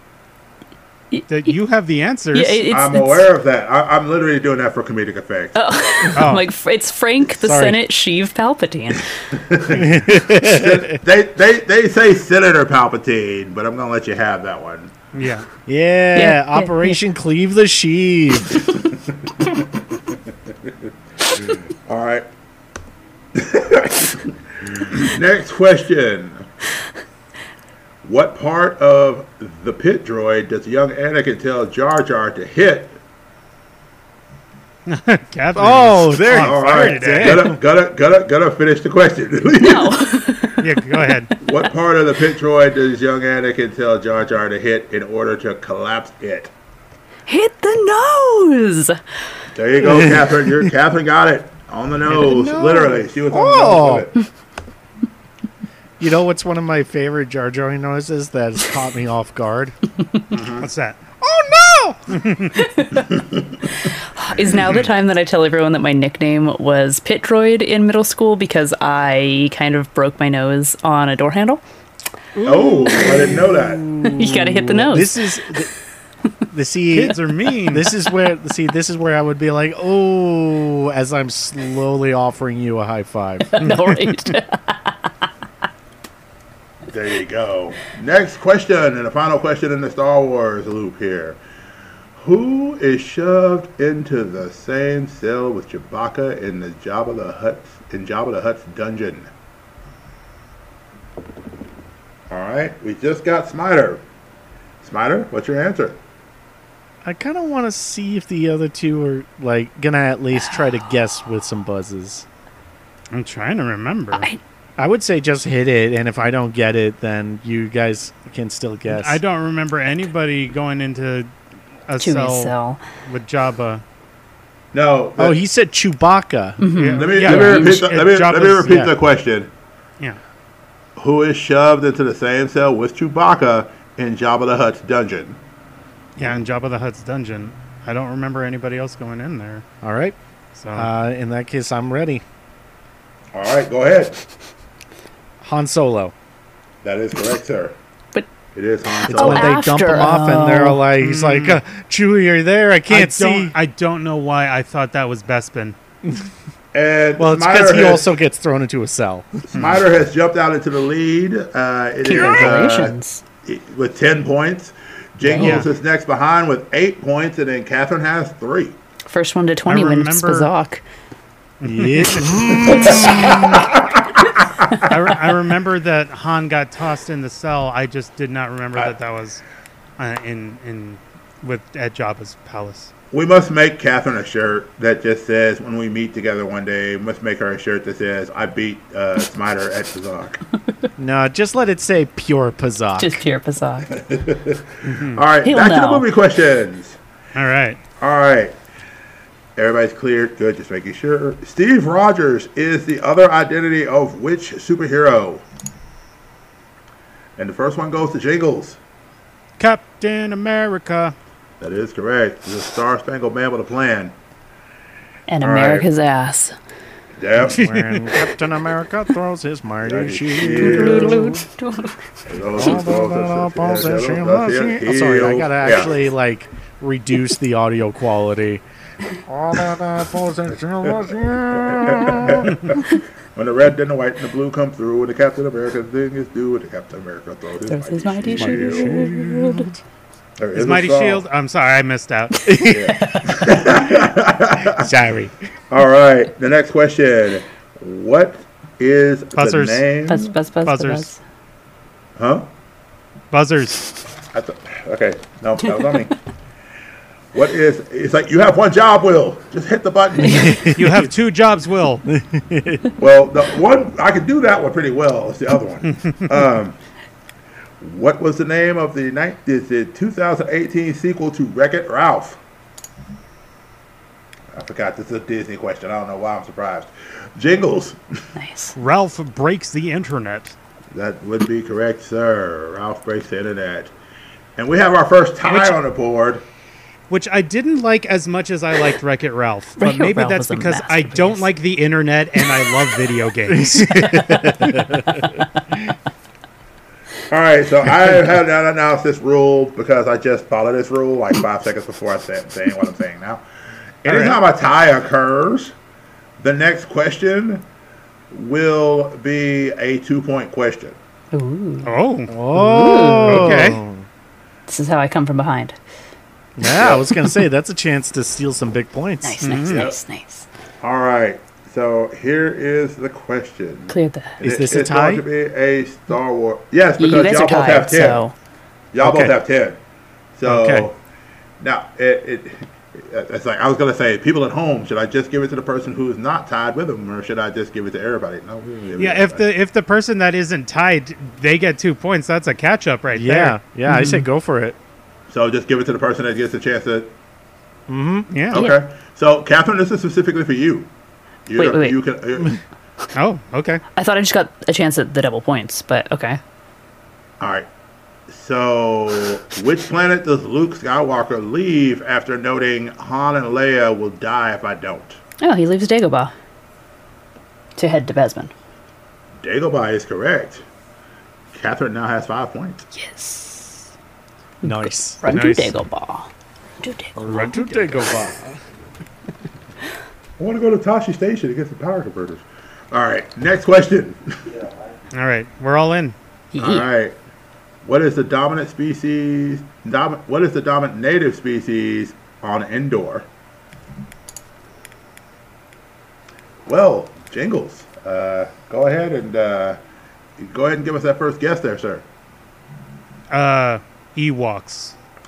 that you have the answers. Yeah, it- it's, I'm it's- aware of that. I, I'm literally doing that for comedic effect. Oh, I'm like "Fr- it's Frank the Sorry. Senate Sheev Palpatine. They, they they say Senator Palpatine, but I'm gonna let you have that one. yeah. Yeah, Yeah, yeah, Operation Cleave the Sheath. All right. Next question. What part of the pit droid does young Anakin tell Jar Jar to hit? Catherine. oh, there you All fire right, it at. gotta gotta gotta gotta finish the question. No, yeah. Go ahead. what part of the pit droid does young Anakin tell Jar Jar to hit in order to collapse it? hit the nose. There you go, Catherine. You're, Catherine got it on the nose, nose. literally. She was on Oh. the nose with it. You know what's one of my favorite Jar Jar noises that has caught me off guard? What's that? oh no! Is now the time that I tell everyone that my nickname was Pit Droid in middle school because I kind of broke my nose on a door handle. Oh, I didn't know that. You gotta hit the nose. This is the, the see. Kids are mean. This is where see. This is where I would be like, oh, as I'm slowly offering you a high five. no, right? There you go. Next question, and the final question in the Star Wars loop here. Who is shoved into the same cell with Chewbacca in the Jabba the Hutt in Jabba the Hutt's dungeon? All right, we just got Smiter. Smiter, what's your answer? I kind of want to see if the other two are like gonna at least try to guess with some buzzes. I'm trying to remember. I, I would say just hit it, and if I don't get it, then you guys can still guess. don't remember anybody going into a To cell, his cell. with Jabba. No. Oh, he said Chewbacca. Mm-hmm. let me, Yeah, let me yeah, repeat, the, and let me, let me Jabba's- repeat yeah. the question. Yeah. Who is shoved into the same cell with Chewbacca in Jabba the Hutt's dungeon? Yeah, in Jabba the Hutt's dungeon. I don't remember anybody else going in there. All right. So Uh, in that case, I'm ready. All right, go ahead. Han Solo. That is correct, sir. But- it is Han It's Oh, Solo. when they dump after. him off, and they're Oh. like, he's like, uh, Chewie, you're there. I Mm. I can't don't. see. I don't know why I thought that was Bespin. and Well, it's because Smiter he has, also gets thrown into a cell. Smiter has jumped out into the lead. Uh, it is, uh, Congratulations. with ten points. Jingles Yeah. is next behind with eight points, and then Catherine has three. First one to twenty wins remember- Spazok. I, re- I remember that Han got tossed in the cell. I just did not remember that that was uh, in in with at Jabba's palace. We must make Catherine a shirt that just says, "When we meet together one day," we must make her a shirt that says, "I beat uh, Smiter at Tazak." no, just let it say pure Pazak. Just pure Pazok. All right, He'll back to the know. movie questions. All right. All right. Everybody's cleared. Good. Just making sure. Steve Rogers is the other identity of which superhero? And the first one goes to Jingles. Captain America. That is correct. The Star Spangled Man with a plan. And right. America's ass. Yep. when Captain America throws his mighty shield. That's Oh, sorry, I gotta actually like reduce the audio quality. When the red and the white and the blue come through, when the Captain America thing is due, when the Captain America throws his mighty, his mighty shield. There Is a Mighty song. Shield. I'm sorry, I missed out. Sorry. All right. The next question. What is Buzzers. the name? Buzz, buzz, buzz, Buzzers. buzz. Huh? Buzzers. I th- okay. No, that was on me. What is? It's like you have one job, Will. Just hit the button. You have two jobs, Will. well, the one I could do that one pretty well. It's the other one. Um, what was the name of the night? Is the 2018 sequel to Wreck It Ralph? I forgot. This is a Disney question. I don't know why I'm surprised. Jingles. Nice. Ralph breaks the internet. That would be correct, sir. Ralph breaks the internet. And we have our first tie Which- on the board. which I didn't like as much as I liked Wreck It Ralph. But Wreck-It maybe Ralph that's was a because I don't masterpiece. like the internet and I love video games. All right, so I have not announced this rule because I just thought of this rule like five seconds before I said saying what I'm saying now. Anytime a tie occurs, the next question will be a two point question. Oh, Oh, okay. This is how I come from behind. Yeah, I was gonna say that's a chance to steal some big points. Nice, nice, nice, nice. All right, so here is the question. Cleared that. Is It- this a it's going tie? to be a Star Wars. Yes, You because guys y'all are both have tied, ten. so Y'all both Okay. have ten. So Okay. now it, it it's like I was gonna say, people at home, should I just give it to the person who is not tied with them, or should I just give it to everybody? No, we give it to yeah. If everybody. the if the person that isn't tied, they get two points. That's a catch up right Yeah, yeah, I say go for it. so just give it to the person that gets a chance to. there. Yeah. Okay. So Catherine, this is specifically for you. you Wait, wait, wait. You can. uh, Oh, okay. I thought I just got a chance at the double points, but okay. all right. So, which planet does Luke Skywalker leave after noting Han and Leia will die if I don't? Oh, he leaves Dagobah to head to Besman. Dagobah is correct. Catherine now has five points. Yes. Nice. Run Nice. to Dagobah. To Dagobah. Run to Dagobah. I want to go to Tashi Station to get some power converters. All right, next question. All right, we're all in. Hmm. All right, what is the dominant species? Dom, what is the dominant native species on Endor? Well, Jingles, uh, go ahead and uh, go ahead and give us that first guess there, sir. Uh, Ewoks.